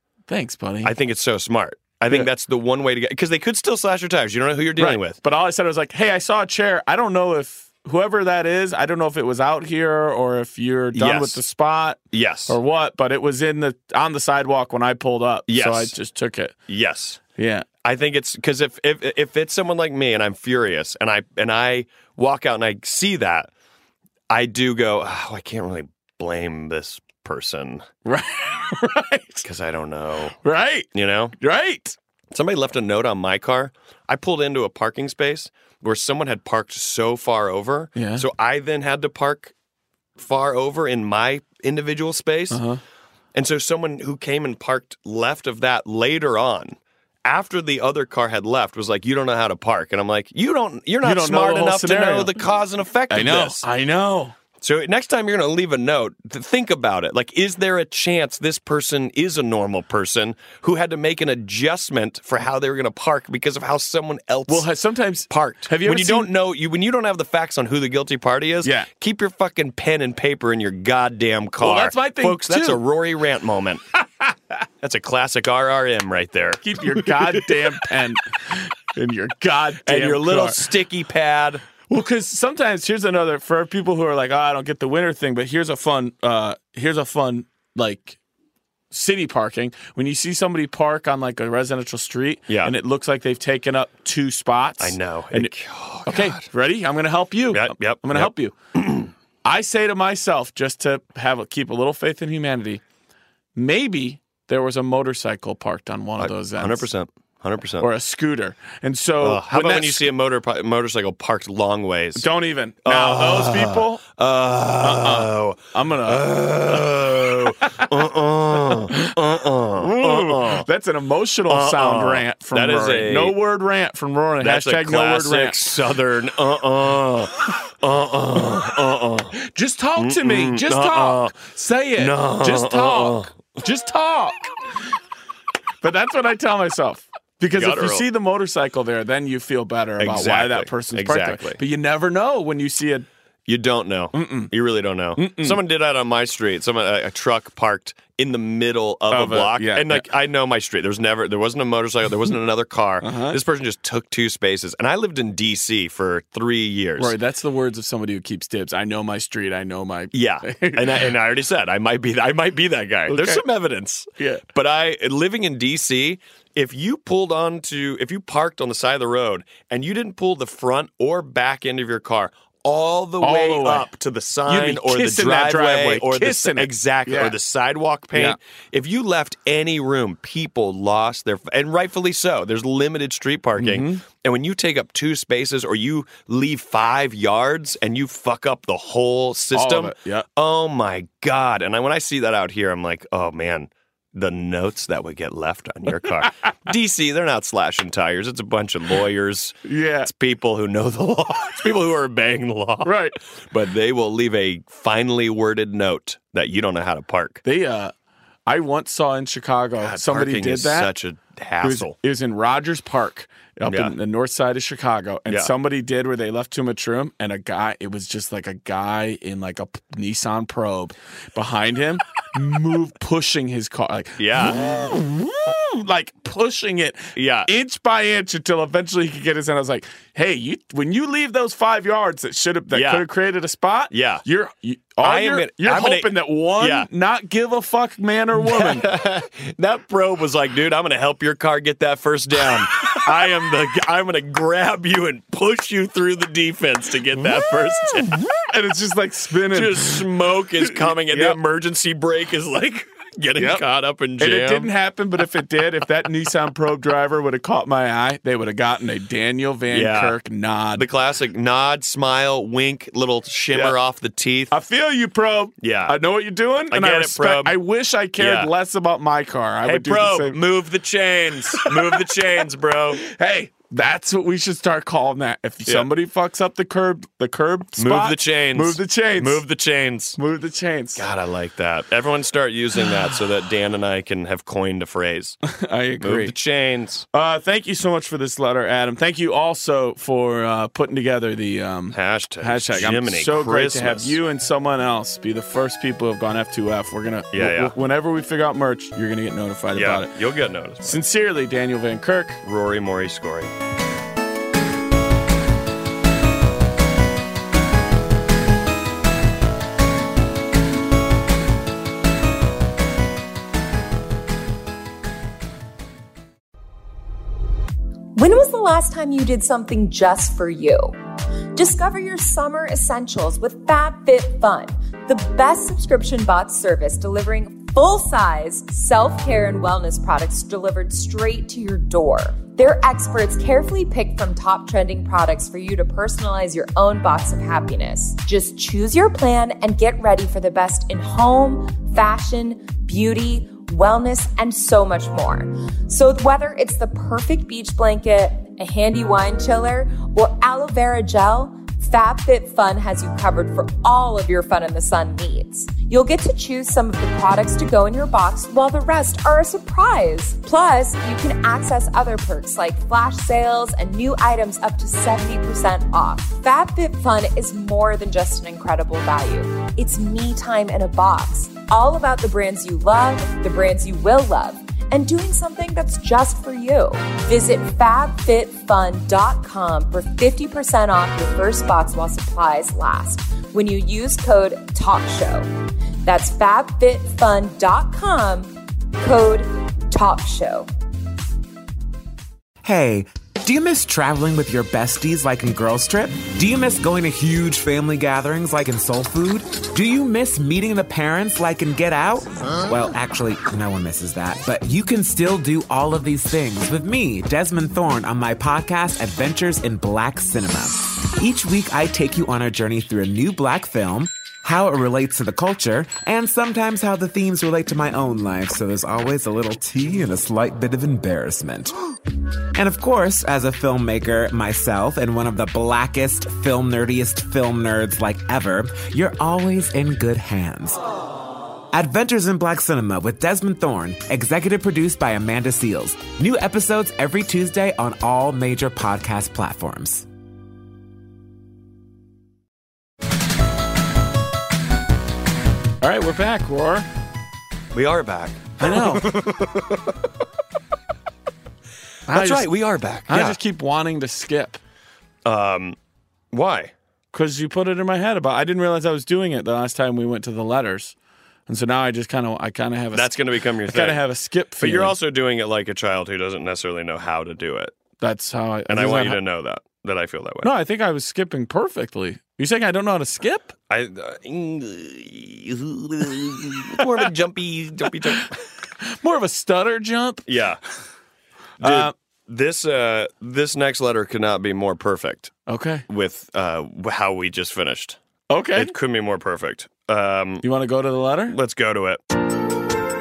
Thanks, buddy. I think it's so smart. I think Yeah. that's the one way to get because they could still slash your tires. You don't know who you're dealing with. But all I said was like, "Hey, I saw a chair. I don't know if whoever that is. I don't know if it was out here or if you're done Yes. with the spot Yes. or what. But it was in the on the sidewalk when I pulled up. Yes. So I just took it. yes. Yeah. I think it's because if, if if it's someone like me and I'm furious and I and I walk out and I see that, I do go, oh, I can't really blame this person Right. right. because I don't know. Right. You know, Right. somebody left a note on my car. I pulled into a parking space where someone had parked so far over. Yeah. So I then had to park far over in my individual space. Uh-huh. And so someone who came and parked left of that later on, after the other car had left, was like, "You don't know how to park," and I'm like, "You don't. You're not don't know smart the whole enough to scenario." know the cause and effect of this." I know. so next time you're going to leave a note, th- think about it. Like, is there a chance this person is a normal person who had to make an adjustment for how they were going to park because of how someone else? Well, has- sometimes Parked. Have you when ever you seen- don't know you when you don't have the facts on who the guilty party is? Yeah. keep your fucking pen and paper in your goddamn car. that's my thing, folks. That's too. a Rory rant moment. that's a classic RRM right there. keep your goddamn pen in your goddamn and your little car. sticky pad. Well, because sometimes here's another for people who are like, oh, I don't get the winter thing, but here's a fun, uh, here's a fun like city parking. When you see somebody park on like a residential street, Yeah. and it looks like they've taken up two spots. I know. And It- it- oh, okay, ready? I'm gonna help you. Yep, yep, I'm gonna yep. help you. I say to myself, just to have a, keep a little faith in humanity, maybe there was a motorcycle parked on one of those ends, Hundred percent. Hundred percent. or a scooter, and so Uh, how about that when you see a motor motorcycle parked long ways? Don't even. Now those people, Oh, I'm gonna. oh, uh, uh, uh, Ooh, uh, uh. uh-uh. That's an emotional Uh-uh. sound rant from That is Rory. a- no word rant from Rory. That's Hashtag a no word classic rant. Southern. Uh, uh, uh, uh, uh, uh. Just talk to me. Just talk. Say it. No, uh-uh. Just talk. Just talk. but that's what I tell myself. Because You if gotta you roll. see the motorcycle there, then you feel better about why Exactly. that person's parked there. Exactly. But you never know when you see a You don't know. You really don't know. Someone did that on my street. Someone a, a truck parked in the middle of, Of a a- block, yeah, and like I know my street. There was never, there wasn't a motorcycle. There wasn't another car. Uh-huh. This person just took two spaces, and I lived in D.C. for three years. Rory. That's the words of somebody who keeps dibs. I know my street. I know my Yeah, and I, and I already said I might be I might be that guy. There's Okay. some evidence. Yeah. but I living in D.C. If you pulled onto if you parked on the side of the road and you didn't pull the front or back end of your car all the, All way, the way. up to the sign be or the kissing that driveway, driveway, or the kissing it. exactly Yeah. or the sidewalk paint, if you left any room, people lost their and rightfully so. There's limited street parking, Mm-hmm. and when you take up two spaces or you leave five yards and you fuck up the whole system All of system. it, yeah. Oh my god! And I, when I see that out here, I'm like, oh man, the notes that would get left on your car. DC, they're not slashing tires. It's a bunch of lawyers. Yeah. It's people who know the law. It's people who are obeying the law. Right. But they will leave a finely worded note that you don't know how to park. They uh I once saw in Chicago God, somebody parking did is that. Such a It was, hassle. it was in Rogers Park up Yeah. in the north side of Chicago, and Yeah. somebody did where they left to a room, and a guy. It was just like a guy in like a p- Nissan Probe behind him, move pushing his car like Yeah. Mm-hmm. like pushing it Yeah. inch by inch until eventually he could get his end. I was like, hey, you when you leave those five yards that should have that Yeah. could have created a spot, Yeah. you're you, all I am you're, an- you're I'm an- hoping that one Yeah. not give a fuck man or woman. that probe was like, dude, I'm gonna help your car get that first down. I am the. I'm gonna grab you and push you through the defense to get that first down. and it's just like spinning. Just smoke is coming, and the Yep. emergency brake is like getting Yep. caught up in jam. and it didn't happen, but if it did, if that Nissan Probe driver would have caught my eye, they would have gotten a Daniel Van Yeah. Kirk nod. the classic nod, smile, wink, little shimmer Yeah. off the teeth. I feel you, Probe. Yeah. I know what you're doing. I and I get it, respect, Probe. I wish I cared Yeah. less about my car. I hey, would do the bro, same. move the chains. move the chains, bro. Hey, that's what we should start calling that. If somebody fucks up the curb, the curb Move spot, the chains. Move the chains. Move the chains. move the chains. God, I like that. Everyone start using that so that Dan and I can have coined a phrase. I Move agree. the chains. Uh, thank you so much for this letter, Adam. Thank you also for uh, putting together the um, Hashtag. hashtag. Jiminy I'm so great to have Christmas. you and someone else be the first people who have gone F2F. We're gonna Yeah, yeah. whenever we figure out merch, you're gonna get notified Yeah, about it. you'll get noticed. Sincerely, Daniel Van Kirk. Rory Maury scoring. When was the last time you did something just for you? Discover your summer essentials with FabFitFun, the best subscription bot service delivering full size self care and wellness products delivered straight to your door. Their experts carefully pick from top trending products for you to personalize your own box of happiness. Just choose your plan and get ready for the best in home, fashion, beauty, wellness, and so much more. So, whether it's the perfect beach blanket, a handy wine chiller, or aloe vera gel, FabFitFun has you covered for all of your fun in the sun needs. You'll get to choose some of the products to go in your box while the rest are a surprise. Plus, you can access other perks like flash sales and new items up to 70% off. FabFitFun is more than just an incredible value. It's me time in a box, all about the brands you love, the brands you will love and doing something that's just for you. Visit fabfitfun.com for 50% off your first box while supplies last when you use code TALKSHOW. That's fabfitfun.com, code TALKSHOW. Hey, do you miss traveling with your besties like in Girls Trip? Do you miss going to huge family gatherings like in Soul Food? Do you miss meeting the parents like in Get Out? Well, actually, no one misses that. But you can still do all of these things with me, Desmond Thorne, on my podcast, Adventures in Black Cinema. Each week, I take you on a journey through a new black film how it relates to the culture, and sometimes how the themes relate to my own life, so there's always a little tea and a slight bit of embarrassment. And of course, as a filmmaker myself and one of the blackest, film nerdiest film nerds like ever, you're always in good hands. Adventures in Black Cinema with Desmond Thorne, executive produced by Amanda Seals. New episodes every Tuesday on all major podcast platforms. All right, we're back, Roar. We are back. I know. That's right. We are back. I just keep wanting to skip Why? because you put it in my head about. I didn't realize I was doing it the last time we went to the letters, and so now I just kind of I kind of have a That's going to become your I thing. kind of have a skip. but you're feeling. also doing it like a child who doesn't necessarily know how to do it. that's how I And I that's want not you how- to know that, that I feel that way. No, I think I was skipping perfectly. You're saying I don't know how to skip? I uh, more of a jumpy, jumpy jump. More of a stutter jump. Yeah, dude. Uh, this uh, this next letter could not be more perfect Okay. with uh, how we just finished. Okay. It couldn't be more perfect. Um, you want to go to the letter? let's go to it.